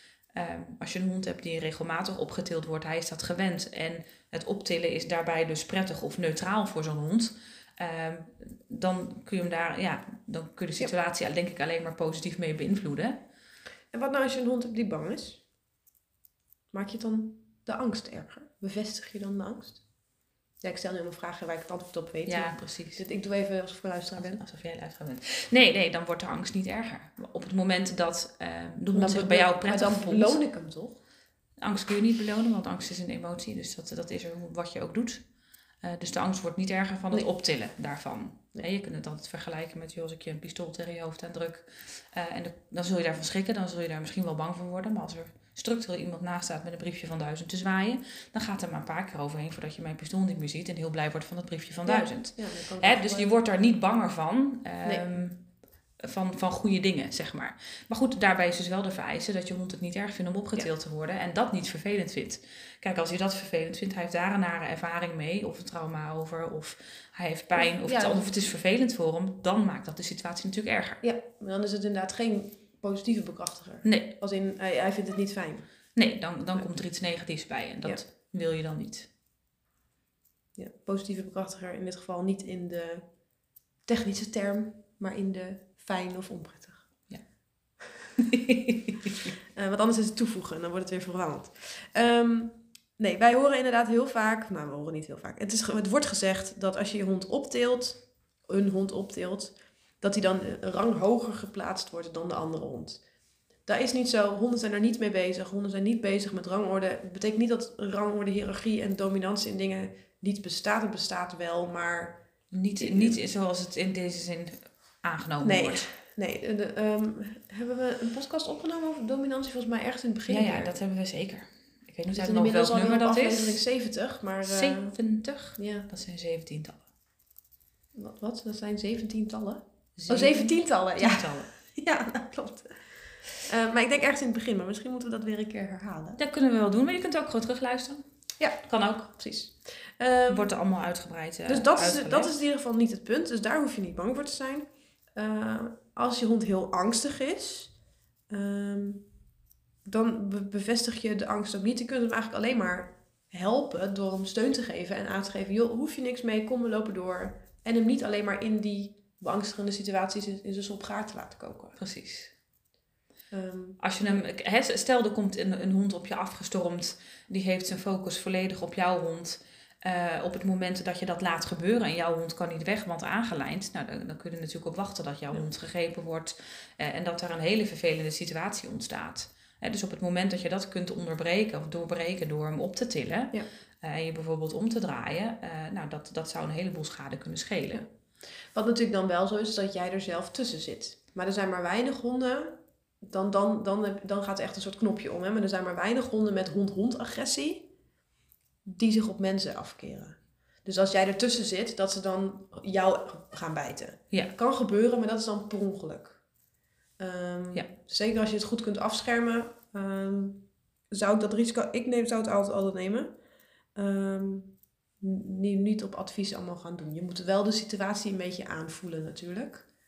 Ehm, als je een hond hebt die regelmatig opgetild wordt, hij is dat gewend. En het optillen is daarbij dus prettig of neutraal voor zo'n hond. Ehm, dan kun je hem daar, ja, dan kun je de Ja. situatie denk ik alleen maar positief mee beïnvloeden. En wat nou als je een hond hebt die bang is? Maak je dan de angst erger? Bevestig je dan de angst? Ja, ik stel nu allemaal vragen waar ik het antwoord op weet. Ja, maar precies. dit- Ik doe even alsof ik een luisteraar ben. Alsof jij luisteraar bent. Nee, nee, dan wordt de angst niet erger. Op het moment dat eh, de hond Dan zich be- bij jou maar prettig dan voelt. beloon ik hem toch? Angst kun je niet belonen, want angst is een emotie. Dus dat, dat is er hoe- wat je ook doet. Eh, dus de angst wordt niet erger van het Nee. optillen daarvan. Nee. Hè, je kunt het altijd vergelijken met, joh, als ik je een pistool tegen je hoofd aandruk. eh en de- dan zul je daarvan schrikken, dan zul je daar misschien wel bang voor worden. Maar als er structureel iemand naast staat met een briefje van duizend te zwaaien, dan gaat er maar een paar keer overheen voordat je mijn pistool niet meer ziet en heel blij wordt van dat briefje van Ja. duizend. Ja, dan kan ik Hè, ook dus wel- je wordt daar niet banger van. ehm, Nee. van, van goede dingen, zeg maar. Maar goed, daarbij is dus wel de vereiste dat je hond het niet erg vindt om opgetild te worden. En dat niet vervelend vindt. Kijk, als hij dat vervelend vindt, hij heeft daar een nare ervaring mee. Of een trauma over, of hij heeft pijn, of, Ja, het, dat- of het is vervelend voor hem. Dan maakt dat de situatie natuurlijk erger. Ja, maar dan is het inderdaad geen positieve bekrachtiger. Nee, Als in, hij, hij vindt het niet fijn. nee dan, dan komt er iets negatiefs bij. En dat wil je dan niet. Ja, positieve bekrachtiger in dit geval niet in de technische term, maar in de fijn of onprettig. Ja. Eh, want anders is het toevoegen en dan wordt het weer verwarrend. Ehm, nee, wij horen inderdaad heel vaak, nou we horen niet heel vaak, het, is, ge- het wordt gezegd dat als je je hond opteelt, een hond opteelt, dat hij dan een rang hoger geplaatst wordt dan de andere hond. Dat is niet zo. Honden zijn er niet mee bezig. Honden zijn niet bezig met rangorde. Het betekent niet dat rangorde, hiërarchie en dominantie in dingen niet bestaat. Het bestaat wel, maar Niet, niet zoals het in deze zin aangenomen Nee. wordt. nee. eh, de, ehm, hebben we een podcast opgenomen over dominantie? Volgens mij ergens in het begin. Ja, ja, weer. dat hebben we zeker. Ik weet We niet uit zitten mijn inmiddels hoofd al welk nummer in dat aflevering is. 70, maar... eh, 70. ja, Dat zijn zeventientallen. wat, wat? Dat zijn zeventientallen? Oh, Zeven- zeventientallen, ja. tientallen. Ja, dat klopt. Eh, maar ik denk ergens in het begin, maar misschien moeten we dat weer een keer herhalen. Dat kunnen we wel doen, maar je kunt ook gewoon terugluisteren. Ja. Kan ook. Precies. Ehm, Wordt er allemaal uitgebreid. eh, Dus dat is, uitgelegd. dat is in ieder geval niet het punt. Dus daar hoef je niet bang voor te zijn. Eh, als je hond heel angstig is, ehm, dan be- bevestig je de angst ook niet. Je kunt hem eigenlijk alleen maar helpen door hem steun te geven en aan te geven: joh, hoef je niks mee, kom, we lopen door. En hem niet alleen maar in die beangstigende situaties in, in zijn sop gaar te laten koken. Precies. Ehm, Als je hem, hè, stel er komt een, een hond op je afgestormd. Die heeft zijn focus volledig op jouw hond. Eh, op het moment dat je dat laat gebeuren en jouw hond kan niet weg, want aangelijnd. Nou, dan, dan kun je er natuurlijk op wachten dat jouw Ja. hond gegrepen wordt. eh, en dat daar een hele vervelende situatie ontstaat. Hè, dus op het moment dat je dat kunt onderbreken of doorbreken door hem op te tillen. Ja. eh, en je bijvoorbeeld om te draaien. eh, nou, dat, dat zou een heleboel schade kunnen schelen. Ja. Wat natuurlijk dan wel zo is, is dat jij er zelf tussen zit. Maar er zijn maar weinig honden. Dan, dan, dan, heb- dan gaat er echt een soort knopje om. Hè? Maar er zijn maar weinig honden met hond-hond agressie. Die zich op mensen afkeren. Dus als jij ertussen zit, dat ze dan jou gaan bijten. Ja. Kan gebeuren, maar dat is dan per ongeluk. Ehm, Ja. Zeker als je het goed kunt afschermen. ehm, zou ik dat risico... Ik neem, zou het altijd, altijd nemen. Ehm, ni- niet op advies allemaal gaan doen. Je moet wel de situatie een beetje aanvoelen natuurlijk.